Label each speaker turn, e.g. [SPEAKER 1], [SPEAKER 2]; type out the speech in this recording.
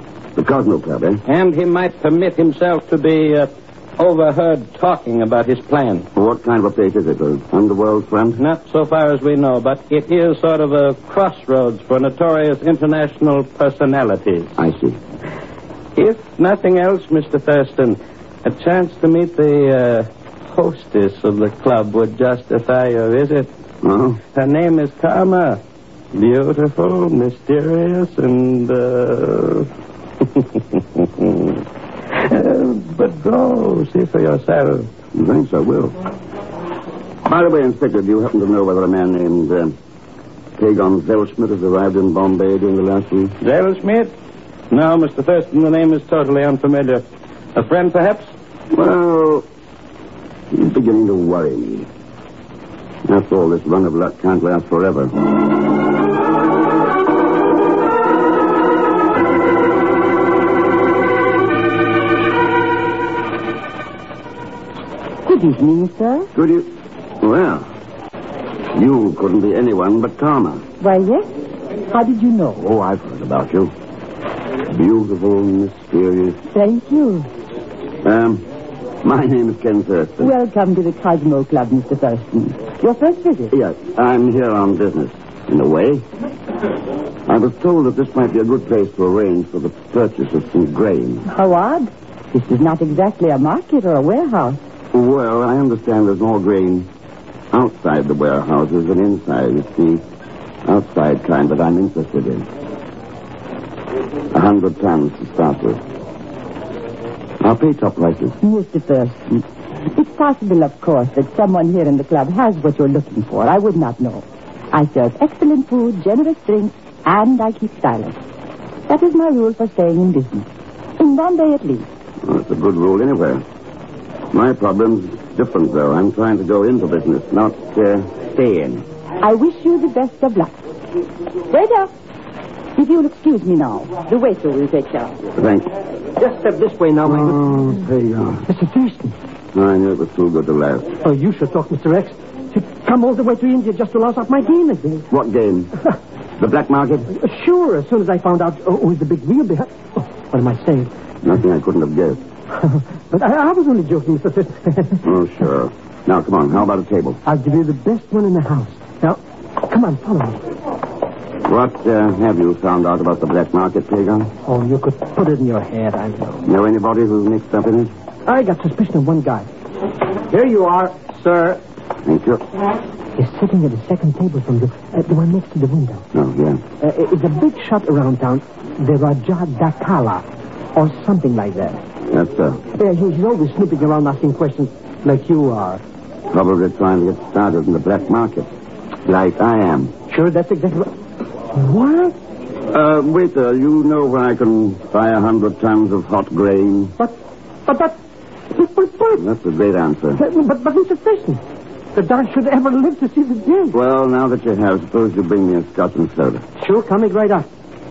[SPEAKER 1] The Cosmo Club, eh?
[SPEAKER 2] and he might permit himself to be uh, overheard talking about his plan.
[SPEAKER 1] What kind of a place is it? An underworld front?
[SPEAKER 2] Not so far as we know, but it is sort of a crossroads for notorious international personalities.
[SPEAKER 1] I see.
[SPEAKER 2] If nothing else, Mr. Thurston, a chance to meet the uh, hostess of the club would justify your visit.
[SPEAKER 1] Oh?
[SPEAKER 2] Her name is Karma. Beautiful, mysterious, and, uh... uh, but go, see for yourself.
[SPEAKER 1] Thanks, I will. By the way, Inspector, do you happen to know whether a man named uh, Kagon Zellschmidt has arrived in Bombay during the last week?
[SPEAKER 2] Daryl Schmidt? No, Mr. Thurston, the name is totally unfamiliar. A friend, perhaps?
[SPEAKER 1] Well, he's beginning to worry me. After all, this run of luck can't last forever.
[SPEAKER 3] Good evening, sir.
[SPEAKER 1] Could you? e- Well, you couldn't be anyone but Karma.
[SPEAKER 3] Why, yes. How did you know?
[SPEAKER 1] Oh, I've heard about you. Beautiful, mysterious.
[SPEAKER 3] Thank you.
[SPEAKER 1] Um, my name is Ken Thurston.
[SPEAKER 3] Welcome to the Cosmo Club, Mr. Thurston. Your first visit?
[SPEAKER 1] Yes, I'm here on business, in a way. I was told that this might be a good place to arrange for the purchase of some grain.
[SPEAKER 3] How odd. This is not exactly a market or a warehouse.
[SPEAKER 1] Well, I understand there's more grain outside the warehouses than inside. It's the outside kind that I'm interested in. A hundred tons to start with. I'll pay top prices.
[SPEAKER 3] Mr. Thurston, it's possible, of course, that someone here in the club has what you're looking for. I would not know. I serve excellent food, generous drinks, and I keep silent. That is my rule for staying in business. In Bombay, at least.
[SPEAKER 1] Well, it's a good rule anywhere. My problem's different, though. I'm trying to go into business, not uh, stay in.
[SPEAKER 3] I wish you the best of luck. Waiter, if you'll excuse me now, the waiter will take care.
[SPEAKER 1] Thanks.
[SPEAKER 2] Just step this way now, my
[SPEAKER 1] Oh, there you are.
[SPEAKER 4] Mr. Thurston,
[SPEAKER 1] I knew it was too good to last.
[SPEAKER 4] oh, you should talk, Mr. Rex. To come all the way to India just to louse up my game again.
[SPEAKER 1] What game? the black market?
[SPEAKER 4] Sure, as soon as I found out uh, who was the big wheel behind. Oh, what am I saying?
[SPEAKER 1] Nothing I couldn't have guessed.
[SPEAKER 4] but I, I was only joking, Mr. Thurston.
[SPEAKER 1] Oh, sure. Now, come on. How about a table?
[SPEAKER 4] I'll give you the best one in the house. Now, come on, follow me.
[SPEAKER 1] What uh, have you found out about the black market, Pagan?
[SPEAKER 4] Oh, you could put it in your head, I know.
[SPEAKER 1] Know anybody who's mixed up in it?
[SPEAKER 4] I got suspicion of one guy. Here you are, sir.
[SPEAKER 1] Thank you.
[SPEAKER 4] He's sitting at the second table from the, uh, the one next to the window.
[SPEAKER 1] Oh, yeah.
[SPEAKER 4] Uh, it's a big shop around town, the Raja Dakala, or something like that.
[SPEAKER 1] Yes, sir.
[SPEAKER 4] Uh, he- he's always snooping around asking questions like you are.
[SPEAKER 1] Probably trying to get started in the black market. Like I am.
[SPEAKER 4] Sure, that's exactly what. What?
[SPEAKER 1] Uh, waiter, you know where I can buy a hundred tons of hot grain?
[SPEAKER 4] But, but that. But, but, but,
[SPEAKER 1] That's a great answer.
[SPEAKER 4] but, but Mr. Thurston, the dog should ever live to see the day.
[SPEAKER 1] Well, now that you have, suppose you bring me a scotch and soda.
[SPEAKER 4] Sure, coming right up.